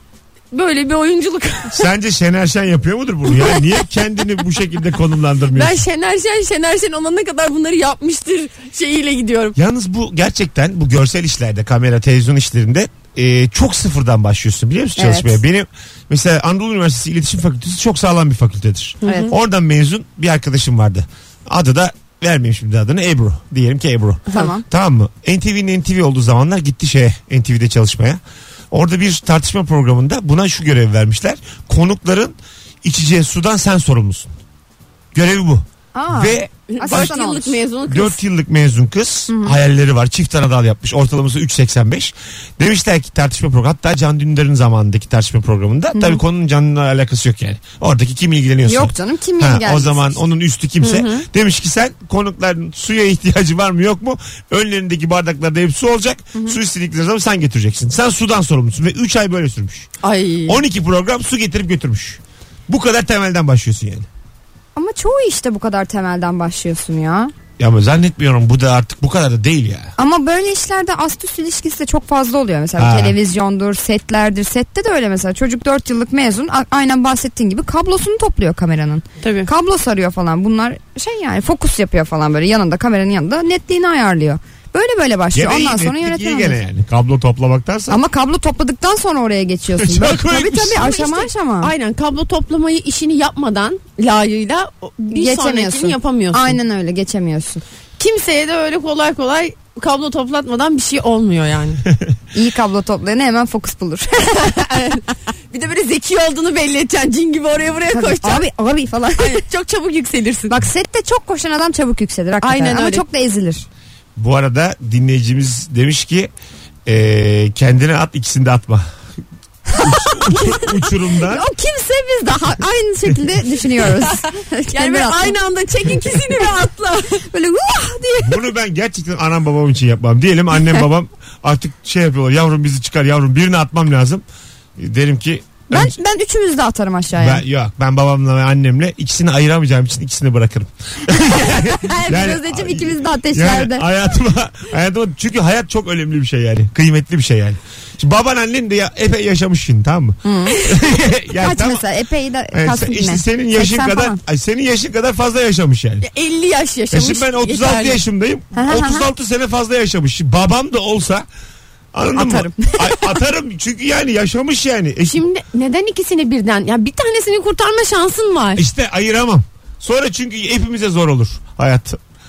böyle bir oyunculuk. Sence Şener Şen yapıyor mudur bunu? Yani niye kendini bu şekilde konumlandırmıyorsun? ben Şener Şen, Şener Şen olana kadar bunları yapmıştır şeyiyle gidiyorum. Yalnız bu gerçekten bu görsel işlerde kamera televizyon işlerinde e, çok sıfırdan başlıyorsun biliyor musun Evet. çalışmaya? Benim mesela Anadolu Üniversitesi İletişim Fakültesi çok sağlam bir fakültedir. Evet. Oradan mezun bir arkadaşım vardı. Adı da vermeyeyim şimdi adını Ebru. Diyelim ki Ebru. Tamam. Tamam mı? NTV'nin NTV olduğu zamanlar gitti şeye NTV'de çalışmaya. Orada bir tartışma programında buna şu görev vermişler. Konukların içeceği sudan sen sorumlusun. Görevi bu. Aa, Ve Asistan Dört yıllık olmuş. mezunu kız. 4 yıllık mezun kız hayalleri var. Çift anadal yapmış. Ortalaması 3.85. Demişler ki tartışma programı hatta Can Dündar'ın zamanındaki tartışma programında tabii konunun Can'la alakası yok yani. Oradaki kim ilgileniyorsa. Yok canım kim Ha, yeni geldi? o zaman onun üstü kimse. Demiş ki sen konukların suya ihtiyacı var mı yok mu? Önlerindeki bardaklarda hep su olacak. Su istedikleri zaman sen getireceksin. Sen sudan sorumlusun ve 3 ay böyle sürmüş. Ay. 12 program su getirip götürmüş. Bu kadar temelden başlıyorsun yani. Ama çoğu işte bu kadar temelden başlıyorsun ya. Ya ama zannetmiyorum bu da artık bu kadar da değil ya. Ama böyle işlerde ast üst ilişkisi de çok fazla oluyor. Mesela Ha. televizyondur, setlerdir. Sette de öyle mesela. Çocuk 4 yıllık mezun. a- Aynen bahsettiğin gibi kablosunu topluyor kameranın. Tabii. Kablo sarıyor falan. Bunlar şey yani fokus yapıyor falan böyle yanında kameranın yanında netliğini ayarlıyor. Böyle böyle başlıyor. Gene Ondan iyi, sonra netlik yönetmen iyi gene oluyor. yani. Kablo toplamaktansa. Ama kablo topladıktan sonra oraya geçiyorsun. Çok şey. Böyle, tabii koymuş. tabii Ama aşama işte- aşama. Aynen kablo toplamayı işini yapmadan layığıyla o- bir Geçemiyorsun. sonrakini yapamıyorsun. Aynen öyle geçemiyorsun. Kimseye de öyle kolay kolay kablo toplatmadan bir şey olmuyor yani. İyi kablo toplayanı hemen fokus bulur. bir de böyle zeki olduğunu belli edeceksin. Cin gibi oraya buraya Tabii, koşacaksın. abi abi falan. Çok çabuk yükselirsin. Bak sette çok koşan adam çabuk yükselir hakikaten. Aynen Ama öyle. çok da ezilir. Bu arada dinleyicimiz demiş ki e, kendine at ikisini de atma. Uç- uç- uçurumdan. O kimse biz de ha- aynı şekilde düşünüyoruz. yani Kendi böyle rahatlığı. aynı anda çek ikisini ve atla. böyle "Vah!" diye. Bunu ben gerçekten anam babam için yapmam. Diyelim annem babam artık şey yapıyorlar. Yavrum bizi çıkar yavrum birini atmam lazım. E, Derim ki Ben, önce- ben üçümüzü de atarım aşağıya. ben, yok ben babamla ve annemle ikisini ayıramayacağım için ikisini bırakırım. Her Yani- Gözdeciğim ikimiz de ateşlerde. Yani hayatıma, hayatıma çünkü hayat çok önemli bir şey yani. Kıymetli bir şey yani. Şimdi baban annen de ya, epey yaşamış şimdi tamam mı? yani Kaç tam- mesela epey de Evet, kaç sen- yine? işte senin yaşın 80 kadar falan. ay senin yaşın kadar fazla yaşamış yani. 50 yaş E yaşamış. şimdi ben 36 yeterli. yaşındayım. Ha, ha, ha. 36 sene fazla yaşamış. Şimdi Babam da olsa anladın Atarım. mı? Ay, atarım. Çünkü yani yaşamış yani. E, Şimdi neden ikisini birden? Ya bir tanesini kurtarma şansın var. işte ayıramam. Sonra çünkü hepimize zor olur hayat.